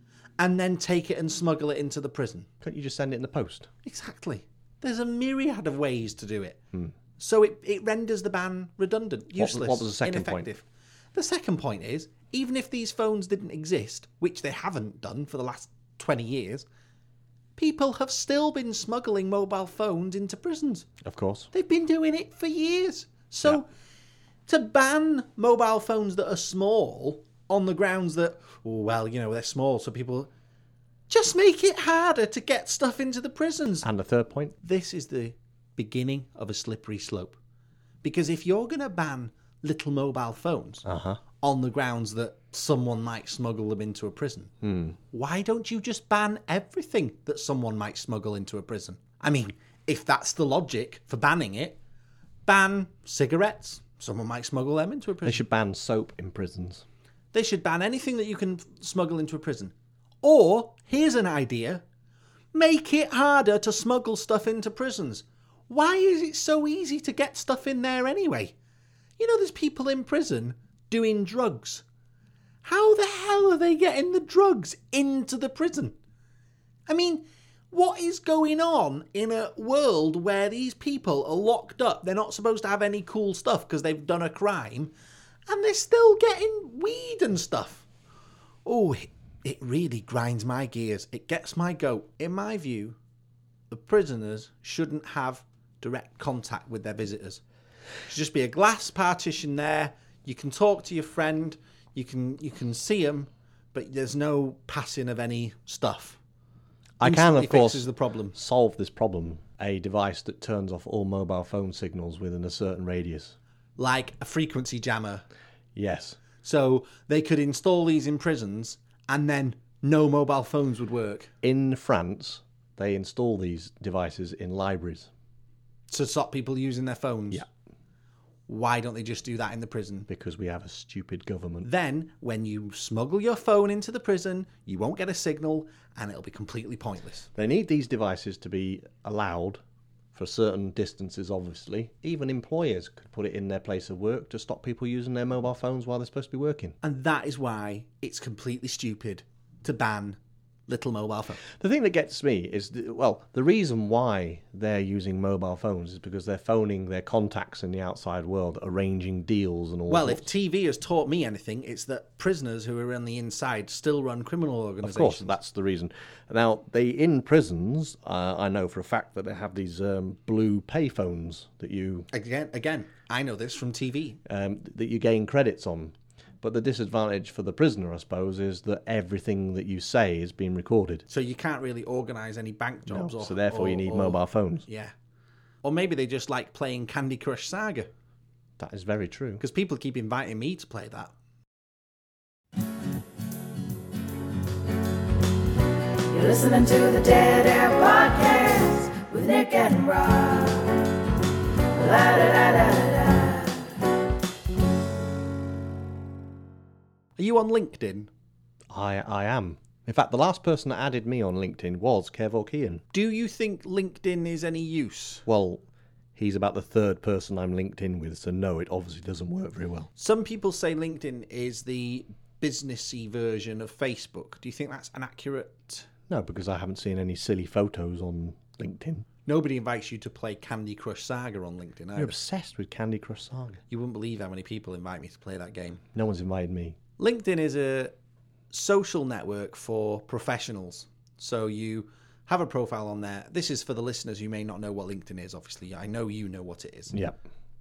and then take it and smuggle it into the prison. Couldn't you just send it in the post? Exactly. There's a myriad of ways to do it. So it, it renders the ban redundant, useless, Hmm. what was the second point? ineffective. The second point is even if these phones didn't exist, which they haven't done for the last 20 years, people have still been smuggling mobile phones into prisons. Of course. They've been doing it for years. So to ban mobile phones that are small on the grounds that, oh, well, you know, they're small, so people just make it harder to get stuff into the prisons. And the third point. This is the beginning of a slippery slope. Because if you're going to ban little mobile phones Uh-huh. on the grounds that someone might smuggle them into a prison, Hmm. why don't you just ban everything that someone might smuggle into a prison? I mean, if that's the logic for banning it, ban cigarettes. Someone might smuggle them into a prison. They should ban soap in prisons. They should ban anything that you can f- smuggle into a prison. Or, here's an idea make it harder to smuggle stuff into prisons. Why is it so easy to get stuff in there anyway? You know, there's people in prison doing drugs. How the hell are they getting the drugs into the prison? I mean, what is going on in a world where these people are locked up? They're not supposed to have any cool stuff because they've done a crime, and they're still getting weed and stuff. Oh, it, it really grinds my gears. It gets my goat. In my view, the prisoners shouldn't have direct contact with their visitors. Should just be a glass partition there. You can talk to your friend. You can you can see them, but there's no passing of any stuff. I can, Instantly of course, fixes the problem. solve this problem. A device that turns off all mobile phone signals within a certain radius. Like a frequency jammer. Yes. So they could install these in prisons and then no mobile phones would work In France, they install these devices in libraries to stop people using their phones. Yeah. Why don't they just do that in the prison? because we have a stupid government. Then, when you smuggle your phone into the prison, you won't get a signal and it'll be completely pointless. They need these devices to be allowed for certain distances, obviously. Even employers could put it in their place of work to stop people using their mobile phones while they're supposed to be working. And that is why it's completely stupid to ban little mobile phones. The thing that gets me is, th- well, the reason why they're using mobile phones is because they're phoning their contacts in the outside world, arranging deals and all. Well, sorts. if TV has taught me anything, it's that prisoners who are on the inside still run criminal organizations. Of course, that's the reason. Now, they in prisons, uh, I know for a fact that they have these um, blue payphones that you Again, again, I know this from TV. um, that you gain credits on. But the disadvantage for the prisoner, I suppose, is that everything that you say is being recorded. So you can't really organize any bank jobs. or, So therefore, you or- need or- mobile phones. Yeah. Or maybe they just like playing Candy Crush Saga That is very true. because people keep inviting me to play that. You're listening to the Dead Air Podcast with Nick and Rob. La da da da da. Are you on LinkedIn? I I am. In fact, the last person that added me on LinkedIn was Kev O'Kean. Do you think LinkedIn is any use? Well, he's about the third person I'm linked in with, so no, it obviously doesn't work very well. Some people say LinkedIn is the businessy version of Facebook. Do you think that's an accurate? No, because I haven't seen any silly photos on LinkedIn. Nobody invites you to play Candy Crush Saga on LinkedIn. You're Either. obsessed with Candy Crush Saga. You wouldn't believe how many people invite me to play that game. No one's invited me. LinkedIn is a social network for professionals. So you have a profile on there. This is for the listeners who may not know what LinkedIn is, obviously. I know you know what it is. Yeah.